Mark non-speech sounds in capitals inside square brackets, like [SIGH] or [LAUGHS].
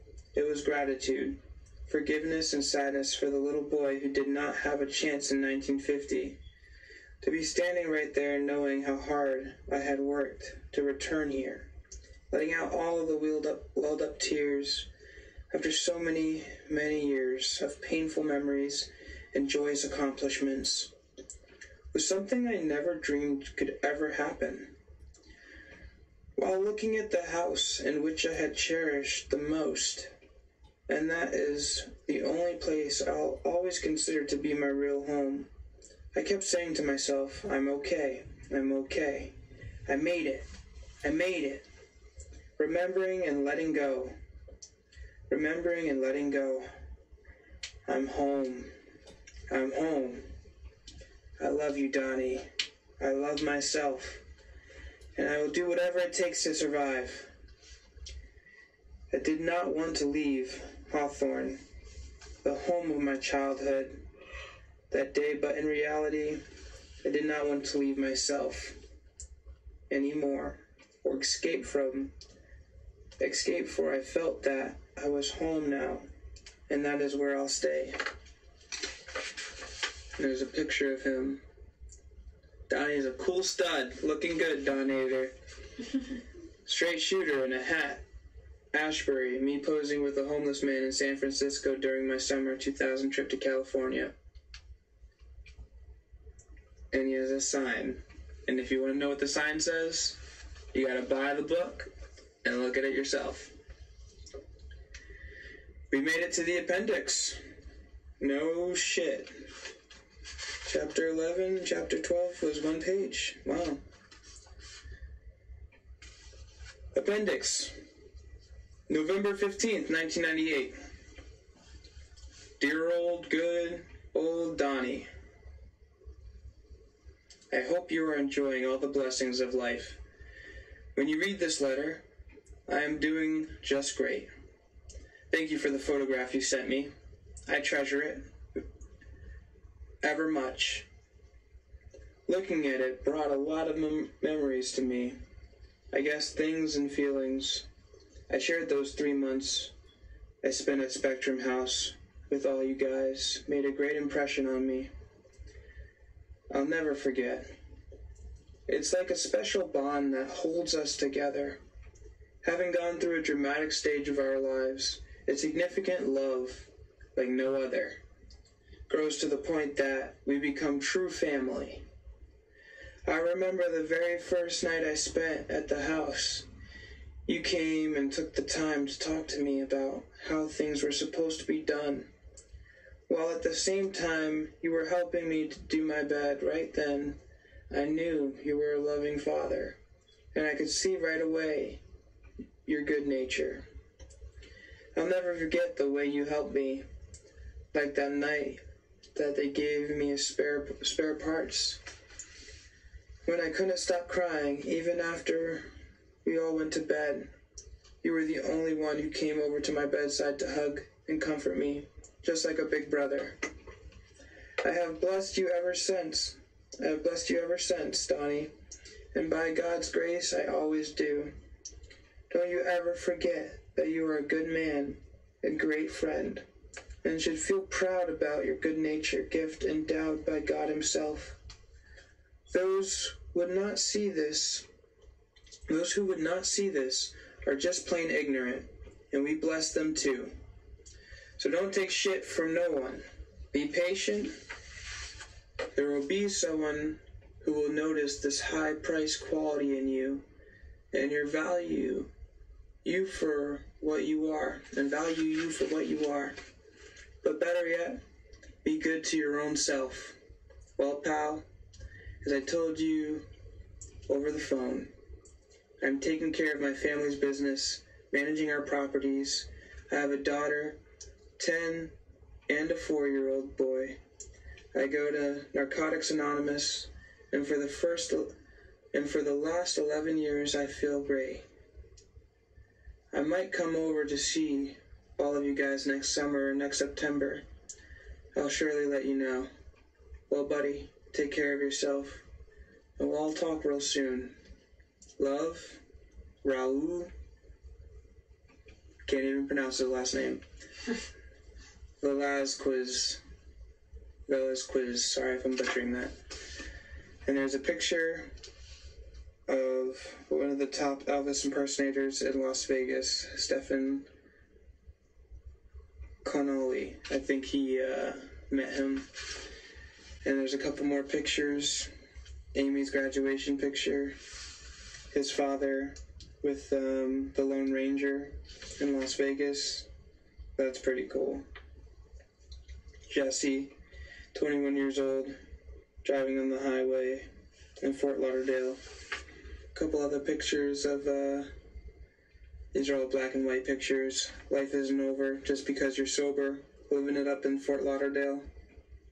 It was gratitude, forgiveness, and sadness for the little boy who did not have a chance in 1950. To be standing right there and knowing how hard I had worked to return here, letting out all of the welled up, welled up tears after so many, many years of painful memories and joyous accomplishments was something I never dreamed could ever happen. While looking at the house in which I had cherished the most, and that is the only place I'll always consider to be my real home, I kept saying to myself, I'm okay, I'm okay. I made it, I made it. Remembering and letting go. Remembering and letting go. I'm home. I'm home. I love you, Donnie. I love myself. And I will do whatever it takes to survive. I did not want to leave Hawthorne, the home of my childhood, that day, but in reality, I did not want to leave myself anymore or escape from escape for I felt that I was home now and that is where I'll stay. There's a picture of him. Donnie's a cool stud, looking good, Donator. [LAUGHS] Straight shooter in a hat. Ashbury, me posing with a homeless man in San Francisco during my summer 2000 trip to California. And he has a sign. And if you want to know what the sign says, you gotta buy the book and look at it yourself. We made it to the appendix. No shit. Chapter 11, chapter 12 was one page. Wow. Appendix. November 15th, 1998. Dear old, good, old Donnie. I hope you are enjoying all the blessings of life. When you read this letter, I am doing just great. Thank you for the photograph you sent me. I treasure it ever much. Looking at it brought a lot of mem- memories to me. I guess things and feelings. I shared those three months I spent at Spectrum House with all you guys made a great impression on me. I'll never forget. It's like a special bond that holds us together. Having gone through a dramatic stage of our lives, a significant love like no other grows to the point that we become true family. I remember the very first night I spent at the house. You came and took the time to talk to me about how things were supposed to be done, while at the same time you were helping me to do my bed right then. I knew you were a loving father, and I could see right away your good nature. I'll never forget the way you helped me, like that night that they gave me spare spare parts. When I couldn't stop crying, even after we all went to bed, you were the only one who came over to my bedside to hug and comfort me, just like a big brother. I have blessed you ever since. I have blessed you ever since, Donnie, and by God's grace, I always do. Don't you ever forget that you are a good man, a great friend, and should feel proud about your good nature gift endowed by God Himself. Those would not see this, those who would not see this are just plain ignorant, and we bless them too. So don't take shit from no one. Be patient. There will be someone who will notice this high price quality in you and your value you for what you are and value you for what you are. But better yet, be good to your own self. Well, pal, as I told you over the phone, I'm taking care of my family's business, managing our properties. I have a daughter, 10, and a four year old boy. I go to Narcotics Anonymous, and for the first and for the last 11 years, I feel great. I might come over to see all of you guys next summer or next September. I'll surely let you know. Well, buddy, take care of yourself, and we'll all talk real soon. Love, Raul. Can't even pronounce his last name. [LAUGHS] Velasquez. Velasquez. Sorry if I'm butchering that. And there's a picture of one of the top Elvis impersonators in Las Vegas, Stefan Connolly. I think he uh, met him. And there's a couple more pictures. Amy's graduation picture. His father with um, the Lone Ranger in Las Vegas. That's pretty cool. Jesse, 21 years old, driving on the highway in Fort Lauderdale A couple other pictures of uh, these are all black and white pictures. Life isn't over just because you're sober. Living it up in Fort Lauderdale.